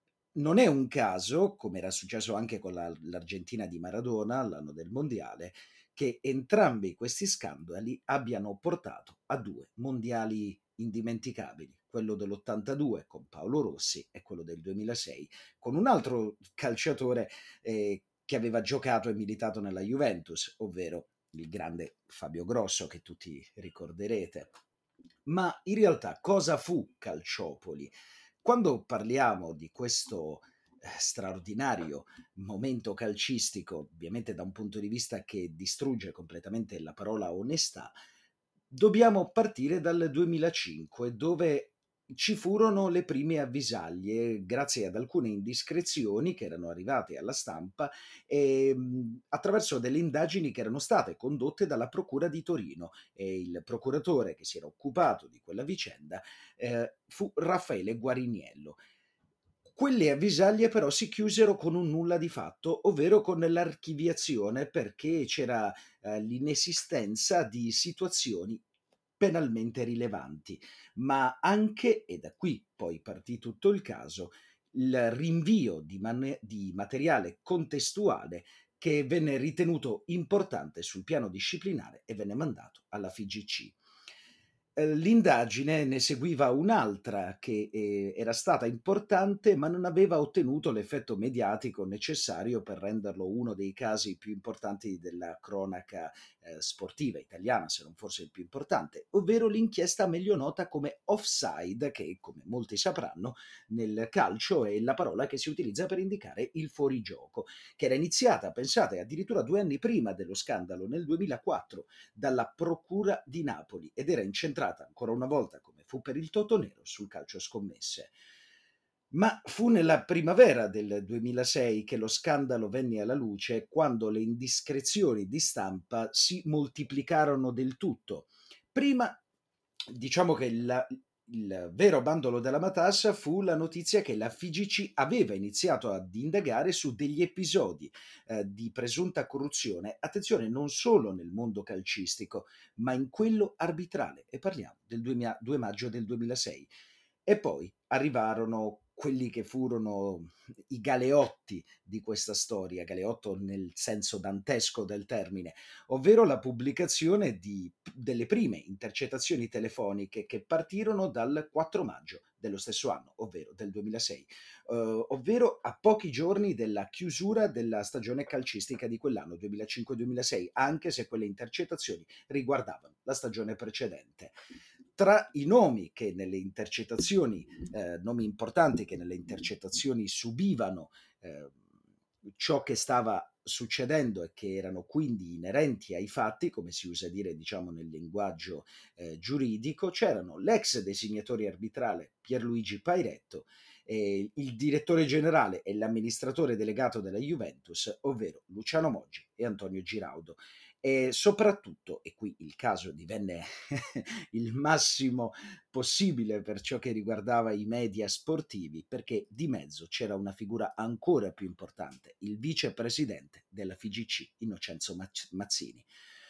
non è un caso, come era successo anche con la, l'Argentina di Maradona l'anno del Mondiale, che entrambi questi scandali abbiano portato a due mondiali indimenticabili. quello dell'82 con Paolo Rossi e quello del 2006 con un altro calciatore eh, che aveva giocato e militato nella Juventus, ovvero il grande Fabio Grosso che tutti ricorderete. Ma in realtà cosa fu Calciopoli? Quando parliamo di questo straordinario momento calcistico, ovviamente da un punto di vista che distrugge completamente la parola onestà, dobbiamo partire dal 2005, dove ci furono le prime avvisaglie grazie ad alcune indiscrezioni che erano arrivate alla stampa e, ehm, attraverso delle indagini che erano state condotte dalla Procura di Torino e il procuratore che si era occupato di quella vicenda eh, fu Raffaele Guariniello. Quelle avvisaglie però si chiusero con un nulla di fatto, ovvero con l'archiviazione perché c'era eh, l'inesistenza di situazioni penalmente rilevanti, ma anche, e da qui poi partì tutto il caso, il rinvio di, man- di materiale contestuale che venne ritenuto importante sul piano disciplinare e venne mandato alla FIGC. Eh, l'indagine ne seguiva un'altra che eh, era stata importante ma non aveva ottenuto l'effetto mediatico necessario per renderlo uno dei casi più importanti della cronaca eh, sportiva italiana, se non forse il più importante, ovvero l'inchiesta meglio nota come offside, che come molti sapranno nel calcio è la parola che si utilizza per indicare il fuorigioco, che era iniziata, pensate, addirittura due anni prima dello scandalo, nel 2004, dalla Procura di Napoli ed era incentrata centrata ancora una volta, come fu per il Toto Nero, sul calcio scommesse. Ma fu nella primavera del 2006 che lo scandalo venne alla luce quando le indiscrezioni di stampa si moltiplicarono del tutto. Prima, diciamo che la, il vero bandolo della matassa fu la notizia che la FIGC aveva iniziato ad indagare su degli episodi eh, di presunta corruzione, attenzione, non solo nel mondo calcistico, ma in quello arbitrale, e parliamo del 2 maggio del 2006. E poi arrivarono quelli che furono i galeotti di questa storia, galeotto nel senso dantesco del termine, ovvero la pubblicazione di, delle prime intercettazioni telefoniche che partirono dal 4 maggio dello stesso anno, ovvero del 2006, uh, eh, ovvero a pochi giorni della chiusura della stagione calcistica di quell'anno 2005-2006, anche se quelle intercettazioni riguardavano la stagione precedente tra i nomi che nelle intercettazioni, eh, nomi importanti che nelle intercettazioni subivano eh, ciò che stava succedendo e che erano quindi inerenti ai fatti, come si usa dire diciamo nel linguaggio eh, giuridico, c'erano l'ex designatore arbitrale Pierluigi Pairetto e il direttore generale e l'amministratore delegato della Juventus, ovvero Luciano Moggi e Antonio Giraudo. E soprattutto, e qui il caso divenne il massimo possibile per ciò che riguardava i media sportivi, perché di mezzo c'era una figura ancora più importante, il vicepresidente della FIGC, Innocenzo Mazzini.